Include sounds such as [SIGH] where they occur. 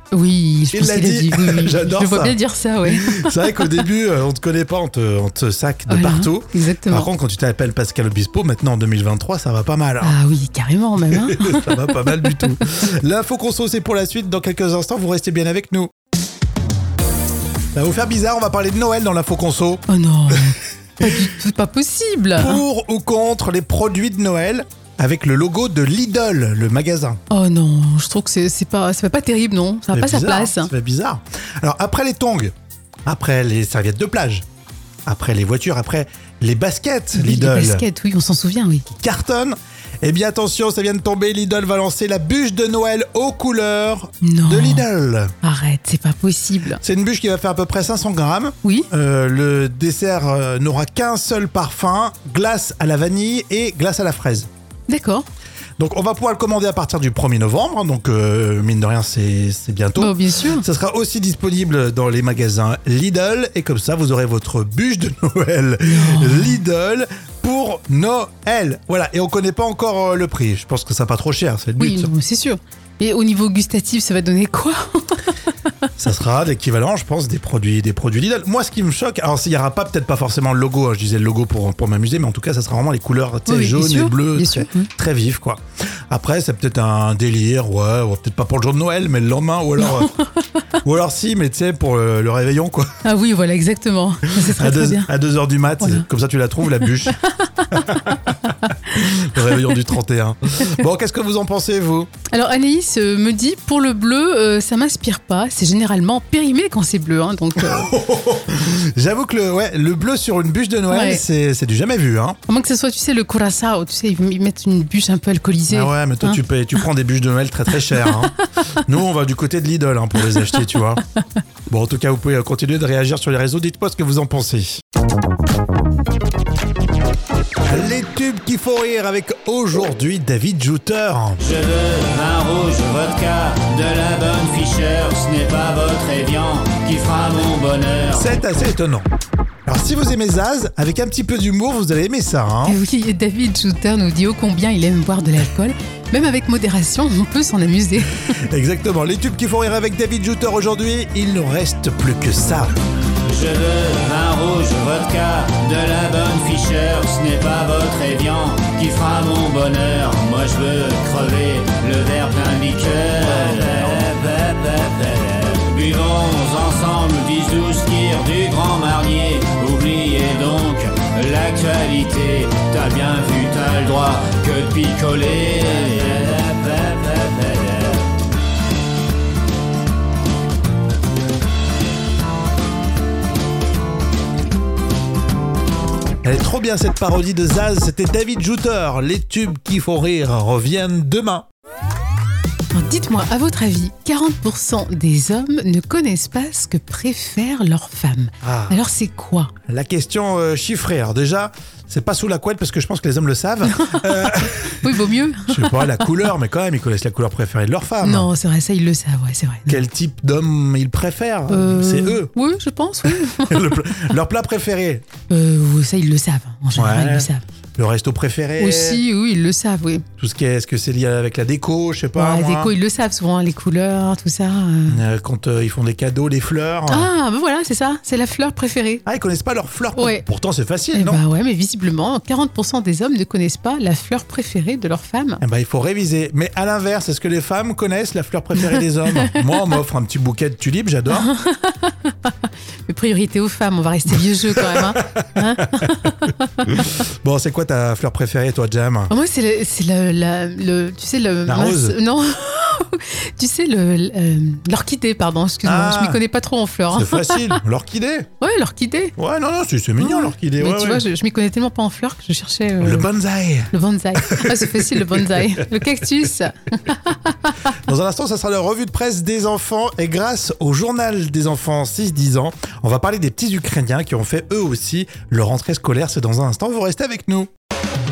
Oui, je Il pense l'a qu'il a dit. dit. oui, [LAUGHS] oui. J'adore Je le vois ça. bien dire ça, ouais. C'est vrai qu'au début, euh, on te connaît pas, on te, on te sac de Voilà, partout. Exactement. Par contre, quand tu t'appelles Pascal Obispo, maintenant en 2023, ça va pas mal. hein. Ah oui, carrément même. [LAUGHS] hein. ça va pas mal du [LAUGHS] tout. L'info conso, c'est pour la suite. Dans quelques instants, vous restez bien avec nous. Ça va vous faire bizarre, on va parler de Noël dans l'info conso. Oh non, pas du tout, pas possible. Pour ou contre les produits de Noël avec le logo de Lidl, le magasin. Oh non, je trouve que c'est- c'est pas, ça fait pas terrible, non Ça n'a pas C'est sa bizarre, place. hein, Ça fait bizarre. Alors après les tongs, après les serviettes de plage, après les voitures, après les baskets Oui, Lidl. Les baskets, oui, on s'en souvient, oui. cartonne. Eh bien attention, ça vient de tomber, Lidl va lancer la bûche de Noël aux couleurs Non. de Lidl. Arrête, c'est pas possible. C'est une bûche qui va faire à peu près 500 grammes. Oui Euh, le dessert euh, n'aura qu'un seul parfum, glace à la vanille et glace à la fraise. D'accord. Donc on va pouvoir le commander à partir du 1er novembre, hein, donc euh, mine de rien c'est c'est bientôt. Bon, bien sûr. Ça sera aussi disponible dans les magasins Lidl et comme ça vous aurez votre bûche de Noël Lidl pour Noël. Voilà, et on connaît pas encore euh, le prix. Je pense que ça pas trop cher, c'est le but. Oui, non, mais c'est sûr. Et au niveau gustatif, ça va donner quoi [LAUGHS] Ça sera l'équivalent, je pense, des produits des produits Lidl. Moi ce qui me choque, alors il y aura pas peut-être pas forcément le logo, hein, je disais le logo pour pour m'amuser, mais en tout cas ça sera vraiment les couleurs tu sais, Oui, oui, bien jaune et sûr, bleu très, bien sûr, Hum. oui. très vif quoi. Après c'est peut-être un délire, ouais, ouais, peut-être pas pour le jour de Noël, mais le lendemain ou alors euh, ou alors si, mais tu sais pour euh, le réveillon quoi. Ah oui, voilà, exactement. Ça à serait très 2 bien. à deux heures du mat, Voilà. comme ça tu la trouves, la [LAUGHS] bûche. le réveillon du 31. Bon, qu'est-ce que vous en pensez, vous Alors Anaïs euh, me dit, pour le bleu, euh, ça m'inspire pas. C'est généralement périmé quand c'est bleu, hein, donc euh, [LAUGHS] J'avoue que le, ouais, le bleu sur une bûche de Noël, Ouais. c'est c'est du jamais vu. Hein. à moins que ce soit, tu sais, le curaçao, tu sais, ils mettent une bûche un peu alcoolisée. Ah ouais, mais toi, Hein. tu, payes- tu prends des bûches de Noël très très chères. [LAUGHS] hein. Nous, on va du côté de l'idole pour les acheter, tu vois. Bon, en tout cas, vous pouvez euh, continuer de réagir sur les réseaux. Dites-moi ce que vous en pensez. Les tubes qui font rire avec aujourd'hui David Jouter. Je veux un rouge vodka, de la bonne Fischer, ce n'est pas votre Evian qui fera mon bonheur. C'est assez étonnant. Alors si vous aimez Zaz, avec un petit peu d'humour, vous allez aimer ça. hein. Et oui, et David Shooter nous dit ô combien il aime boire de l'alcool. Même avec modération, on peut s'en amuser. Exactement, les tubes qui font rire avec David Jouter aujourd'hui, il ne reste plus que ça. Je veux un rouge vodka, de la bonne Fischer, ce n'est pas votre Evian qui fera mon bonheur. Moi je veux crever le verre plein de liqueur. Buvons ensemble 10-12 tirs du Grand Marnier. Oubliez donc l'actualité. T'as bien vu, t'as le droit que de picoler. Elle est trop bien cette parodie de Zaz, c'était David Jouter. Les tubes qui font rire reviennent demain. Alors, Dites-moi, à votre avis, 40% des hommes ne connaissent pas ce que préfèrent leurs femmes. Ah, Alors c'est quoi la question euh, chiffrée. Alors déjà, c'est pas sous la couette parce que je pense que les hommes le [LAUGHS] savent. Euh, Oui, vaut mieux. hein. je sais pas, la couleur, mais quand même, ils connaissent la couleur préférée de leur femme. non, c'est vrai, ça ils le savent, ouais, c'est vrai. Ah, Quel type d'homme ils préfèrent Euh, C'est eux. [LAUGHS] Oui, je pense, oui. Le pla- leur plat préféré, Euh, oui, ça ils le savent, en Ouais. général ils le savent. le resto préféré. Aussi, oui, ils le savent, oui. Tout ce qui est, est-ce que c'est lié avec la déco, je sais pas. Ouais, moi. hein. déco, ils le savent souvent, hein, les couleurs, tout ça. euh. Euh, quand euh, ils font des cadeaux, les fleurs. Ah, Ah, ben voilà, c'est ça, c'est la fleur préférée. ils connaissent pas leurs fleurs. Ouais. Pourtant, c'est facile, Eh non bah ouais, mais visiblement, 40% des hommes ne connaissent pas la fleur préférée de leur femme. Eh ben, il faut réviser. Mais à l'inverse, est-ce que les femmes connaissent la fleur préférée des [LAUGHS] hommes Moi, on m'offre un petit bouquet de tulipes, j'adore. Ah. Mais priorité aux femmes, on va rester vieux jeu quand même. [LAUGHS] hein. Bon, c'est quoi ta fleur préférée, toi, Jam Ah, Moi, c'est le, c'est le- la, le- tu sais, le La mince- rose. Non, [LAUGHS] Tu sais, le- l- euh, l'orchidée, pardon, excuse-moi, Ah. je m'y connais pas trop en fleurs. C'est hein. facile. L'orchidée. Ouais, l'orchidée. Ouais, non, non, c'est c'est mignon Ouais. l'orchidée. Ah. Mais ouais, tu ouais. vois, je, je m'y connais tellement pas en fleurs que je cherchais euh, Le le, bonsaï. bonsaï. Ah, c'est facile, le bonsaï. Le cactus. Ah, Dans un instant, ça sera la revue de presse des enfants. Et grâce au journal des enfants 6-10 ans, on va parler des petits Ukrainiens qui ont fait eux aussi leur rentrée scolaire. C'est dans un instant. Vous restez avec nous.